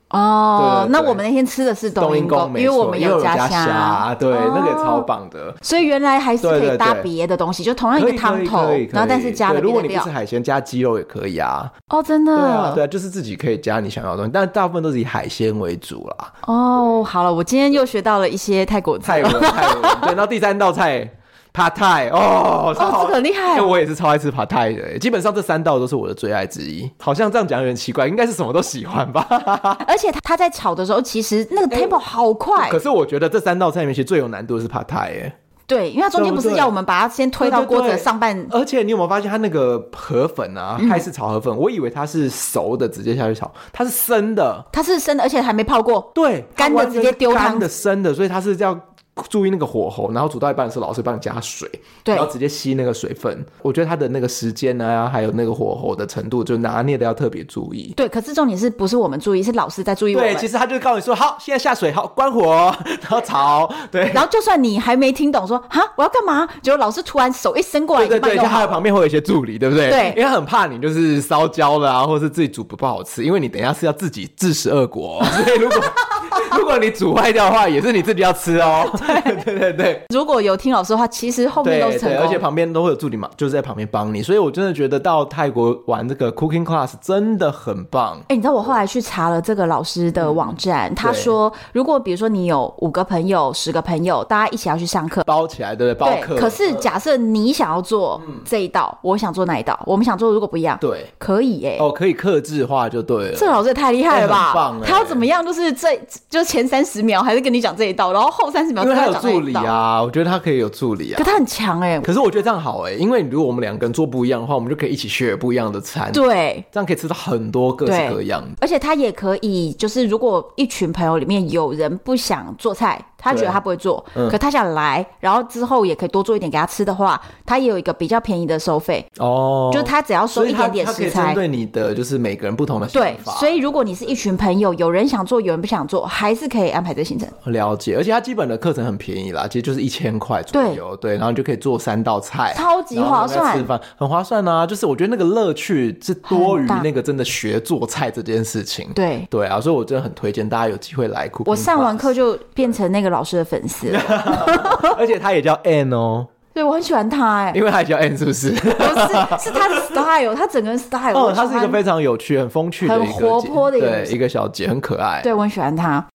哦，对对那我们那天吃的是东冬阳阴宫，功因没为错，我们有加加虾，对，那个也超哦棒的。所以原来还是可对以对搭对别的东西，就同样一可个以可汤以头可以，可然后但是以加了对如别的果你不料吃。海鲜，加鸡肉也可以啊。哦，真对啊，的，对啊，就是自己可以加你想要的东西，但大部分都是以海鲜为主啦。哦，好了，我今天又学到了一些泰国菜泰了。 文，泰文。对，然后第三道菜。帕泰哦，超好这个很厉害哎我也是超爱吃帕泰的，哎基本上这三道都是我的最爱之一。好像这样讲有点奇怪，应该是什么都喜欢吧？而且他他在炒的时候，其实那个 tempo 好快，哎可是我觉得这三道菜里面，其实最有难度的是 pad thai 耶。对，因为他中间不是对要我们把它先推到锅子的上半，而且你有没有发现，它那个河粉啊，嗯泰式炒河粉，我以为它是熟的直接下去炒，它是生的，它是生的，而且还没泡过。对，干的它完直全接丢汤干的生的，所以它是要注意那个火候，然后煮到一半的时候，老师帮你加水，对然后直接吸那个水分。我觉得它的那个时间啊，还有那个火候的程度，就拿捏的要特别注意。对，可是重点是不是我们注意，是老师在注意我对，其们。实他就告诉你说，好，现在下水，好，关火，哦然后炒，对。 然后就算你还没听懂说，哈，我要干嘛？结果老师突然手一伸过来，就对对帮对，你像弄他好的旁边会有一些助理，对不对？对因为他很怕你就是烧焦了啊，或者是自己煮不不好吃，因为你等一下是要自己自食 恶果哦、所以如果如果你煮坏掉的话，也是你自己要吃 哦。对对对如果有听老师的话，其实后面都 对是成对，而且功。旁边都会有助理嘛，就是在旁边帮你，所以我真的觉得到泰国玩这个 cooking class 真的很棒。哎、你知道我后来去查了这个老师的网站，他嗯对说，如果比如说你有五个朋友、十个朋友，大家一起要去上课，包起来，对不对？包嗯对，客。可是假设你想要做这一道，我想做那一道，我们想做如果不一样，对可以耶、哦，可以克制化就对了这。老师也太厉害了哎很吧棒！哎他要怎么样？就是这就前三十秒还是跟你讲这一道，然后后三十秒因为再他跟有他讲助那一理道。啊，我觉得他可以有助理啊可。他很强哎，可是我觉得这样好哎、因为如果我们两个人做不一样的话，我们就可以一起 share 不一样的餐，对，这样可以吃到很多各式各样的。而且他也可以，就是如果一群朋友里面有人不想做菜，他觉得对他不会做，嗯可他想来，然后之后也可以多做一点给他吃的话，他也有一个比较便宜的收费，哦，就是他只要收所以一他点点他可食以针材。对你的就是每个人不同的想对，法，所以如果你是一群朋友，有人想做，有人不想做，还是可以安排这个行程。了解。而且他基本的课程很便宜啦，其实就是一千块左右，对，然后你就可以做三道菜，超级然后划在那边算吃饭很划算啊。就是我觉得那个乐趣是多于很大那个真的学做菜这件事情。对，对啊，所以我真的很推荐大家有机会来 Cooking 我上完 Class 课，就变成那个老师的粉丝 了，而且他也叫 N 哦， 对我很喜欢他哎、因为他也叫 N 是不是？不是，是他的 style，他整个人 style，、哎哦，我喜她是一个欢非常有趣、很风趣的一个很活泼的一姐个女对一个小姐，很可爱。对我很喜欢他。